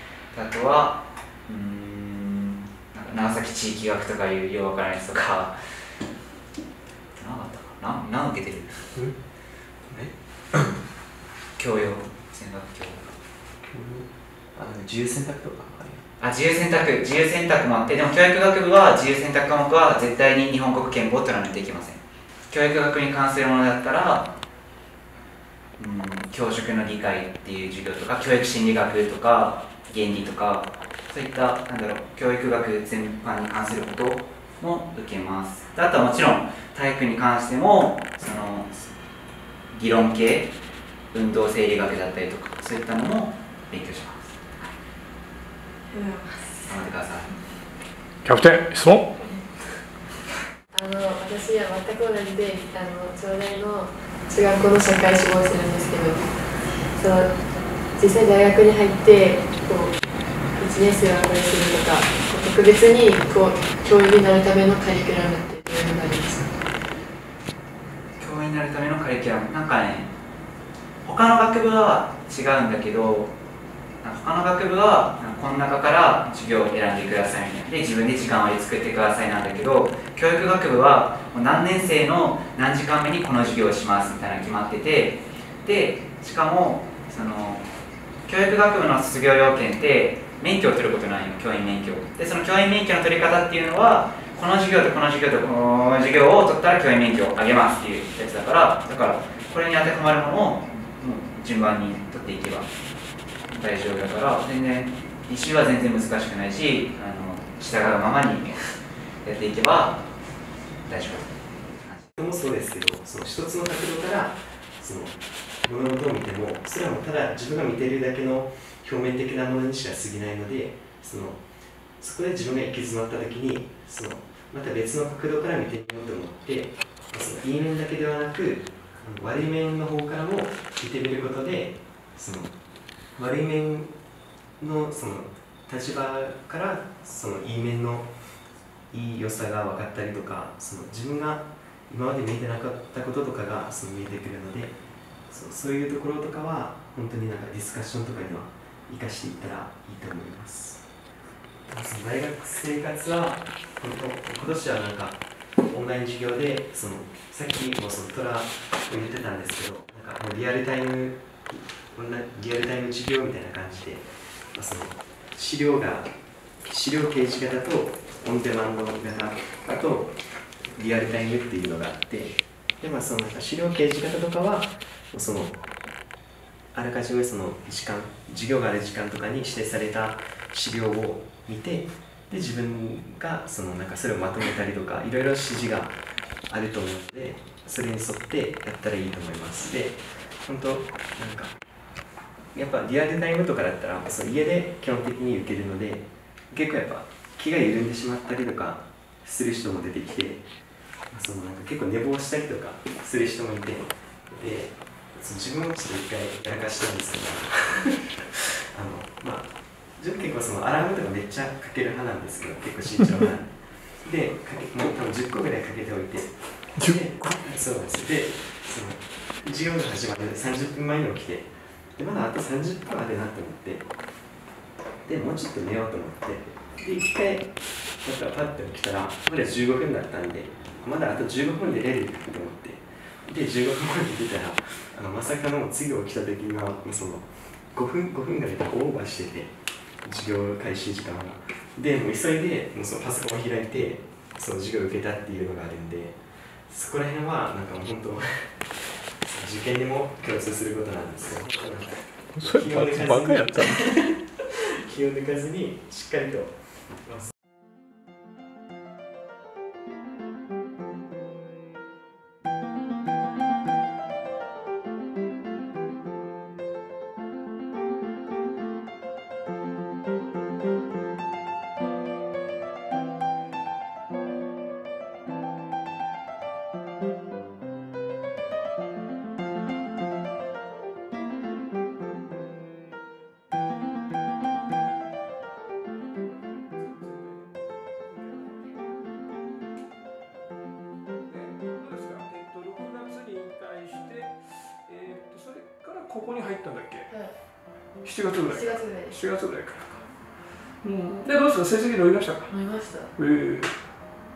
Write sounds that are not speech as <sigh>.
とはうーんなんか長崎地域学とかいうようわからないやつとか。何かあったかな？何受けてる。教養選択教。養？あの自由選択とかあ自由選択自由選択もあってでも教育学部は自由選択科目は絶対に日本国憲法を取らないといけません。教育学に関するものだったらうん教職の理解っていう授業とか教育心理学とか原理とかそういったなんだろう教育学全般に関することも受けます。であとはもちろん体育に関してもその議論系運動生理学だったりとかそういったのも勉強します。頑張ってください。キャプテン質問？あの私は全く同じであの長大の中学校の社会志望してるんですけどその実際大学に入ってこう1年生はこれするとか特別にこう教員になるためのカリキュラムっていうのがあります。か教員になるためのカリキュラム。なんかね他の学部は違うんだけど他の学部はこの中から授業を選んでくださいみたいな。で自分で時間割り作ってくださいなんだけど教育学部は何年生の何時間目にこの授業をしますみたいなの決まっててでしかもその教育学部の卒業要件って免許を取ることないの教員免許でその教員免許の取り方っていうのはこの授業とこの授業とこの授業を取ったら教員免許をあげますっていうやつだからだからこれに当てはまるものをもう順番に取っていけば。大丈夫だから全然一周は全然難しくないしあの従うままにやっていけば大丈夫。もそうですけどその一つの角度からその物事を見てもそれはもうただ自分が見ているだけの表面的なものにしか過ぎないのでそのそこで自分が行き詰まった時にそのまた別の角度から見てみようと思ってそのいい面だけではなく悪い面の方からも見てみることでその悪い面のその立場からそのいい面のいい良さが分かったりとかその自分が今まで見えてなかったこととかがその見えてくるのでそうそういうところとかは本当になんかディスカッションとかには生かしていったらいいと思います。その大学生活は本当今年はなんかオンライン授業でそのさっきもそのトラを言ってたんですけどなんかもうリアルタイムオンラインリアルタイム授業みたいな感じで、まあ、その資料が資料掲示型とオンデマンド型あとリアルタイムっていうのがあってで、まあ、そのなんか資料掲示型とかはそのあらかじめその時間授業がある時間とかに指定された資料を見てで自分がそのなんかそれをまとめたりとかいろいろ指示があると思うのでそれに沿ってやったらいいと思います。で本当なんかやっぱリアルタイムとかだったらその家で基本的に受けるので結構やっぱ気が緩んでしまったりとかする人も出てきてそのなんか結構寝坊したりとかする人もいてでその自分もちょっと一回やらかしたんですけど <laughs> あのまあ自分結構そのアラームとかめっちゃかける派なんですけど結構慎重な。んででかけもう多分10個ぐらいかけておいて。でそうですよ。でその授業が始まる30分前に起きてでまだあと30分までなと思ってでもうちょっと寝ようと思ってで一回またパッと起きたらまだ15分だったんでまだあと15分で出ると思ってで15分まで出たらあのまさかの次起きた時にはもうその5分5分ぐらいでオーバーしてて授業開始時間が。でもう急いでもうそのパソコンを開いてその授業を受けたっていうのがあるんでそこら辺はなんかもう本当受験にも共通することなんです。けどなんかそれバカやった <laughs> 気を抜かずにしっかりとここに入ったんだっけ？はい。7月ぐらい7月ぐらいです。7月ぐらいからか。うんでどうですか成績伸びましたか？思いました。え。ー